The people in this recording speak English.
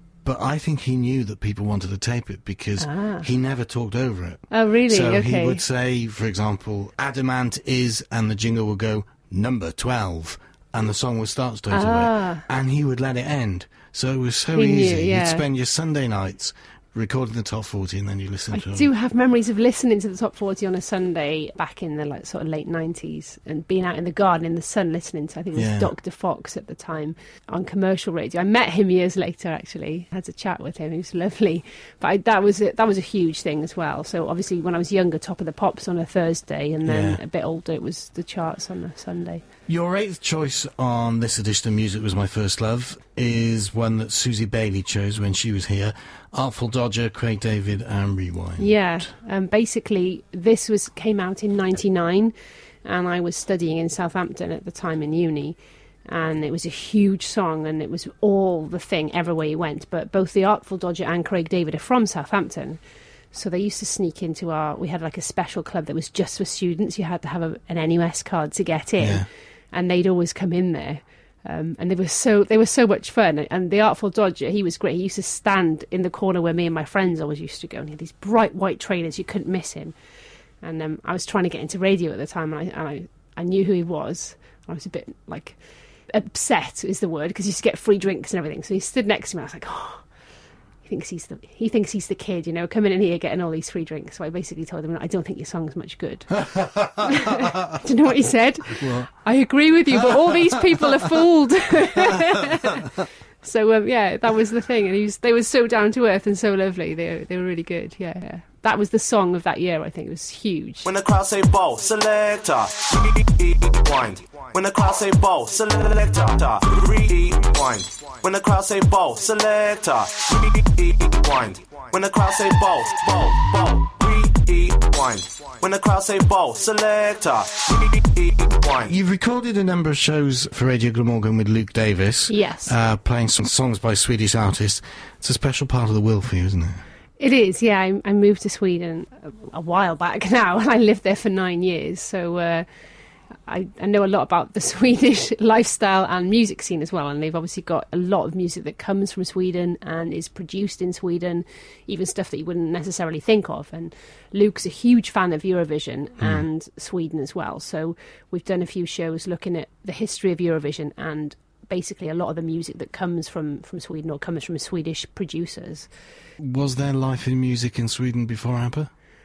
But I think he knew that people wanted to tape it because Ah. he never talked over it. oh really? so okay, he would say, for example, Adam Ant is, and the jingle would go, number 12, and the song would start straight Ah. away. And he would let it end. So it was so He knew, easy. yeah. You'd spend your Sunday nights recording the top 40 and then you listen I to them. do have memories of listening to the top 40 on a Sunday back in the like sort of late 90s and being out in the garden in the sun listening to I think it was Yeah. Dr. Fox at the time on commercial radio. I met him years later actually. Had a chat with him. He was lovely. But I, that was a, that was a huge thing as well. So obviously when I was younger top of the pops on a Thursday and then Yeah. a bit older it was the charts on a Sunday. Your eighth choice on this edition of Music Was My First Love is one that Susie Bailey chose when she was here. Artful Dodger, Craig David, and Rewind. Yeah, um, basically, this was came out in '99, and I was studying in Southampton at the time in uni, and it was a huge song, and it was all the thing everywhere you went. But both the Artful Dodger and Craig David are from Southampton, so they used to sneak into our. We had like a special club that was just for students. You had to have a, an NUS card to get in, Yeah. And they'd always come in there. Um, and they were so they were so much fun. And the Artful Dodger, he was great. He used to stand in the corner where me and my friends always used to go, and he had these bright white trainers. You couldn't miss him. And um, I was trying to get into radio at the time, and I and I, I knew who he was. I was a bit like upset is the word because he used to get free drinks and everything. So he stood next to me. I was like, oh. He thinks he's the he thinks he's the kid, you know, coming in here getting all these free drinks. So I basically told him, I don't think your song's much good. Do you know what he said? I agree with you, but all these people are fooled. so um, yeah, that was the thing, and he was, they were so down to earth and so lovely. They they were really good. Yeah, yeah. that was the song of that year. I think it was huge. When the crowd say ball, selector, rewind. When the crowd say ball, selector, rewind. When the crowd say ball, selector, rewind. When the crowd say ball, ball, ball, rewind. rewind. When the crowd say bow, selector, rewind. You've recorded a number of shows for Radio Glamorgan with Luke Davis. Yes. Uh, playing some songs by Swedish artists. It's a special part of the world for you, isn't it? It is, yeah. I, I moved to Sweden a, a while back now, and I lived there for nine years. So uh, I, I know a lot about the Swedish lifestyle and music scene as well. And they've obviously got a lot of music that comes from Sweden and is produced in Sweden, even stuff that you wouldn't necessarily think of. And Luke's a huge fan of Eurovision hmm. and Sweden as well. So we've done a few shows looking at the history of Eurovision and basically a lot of the music that comes from, from Sweden or comes from Swedish producers. Was there life in music in Sweden before ABBA?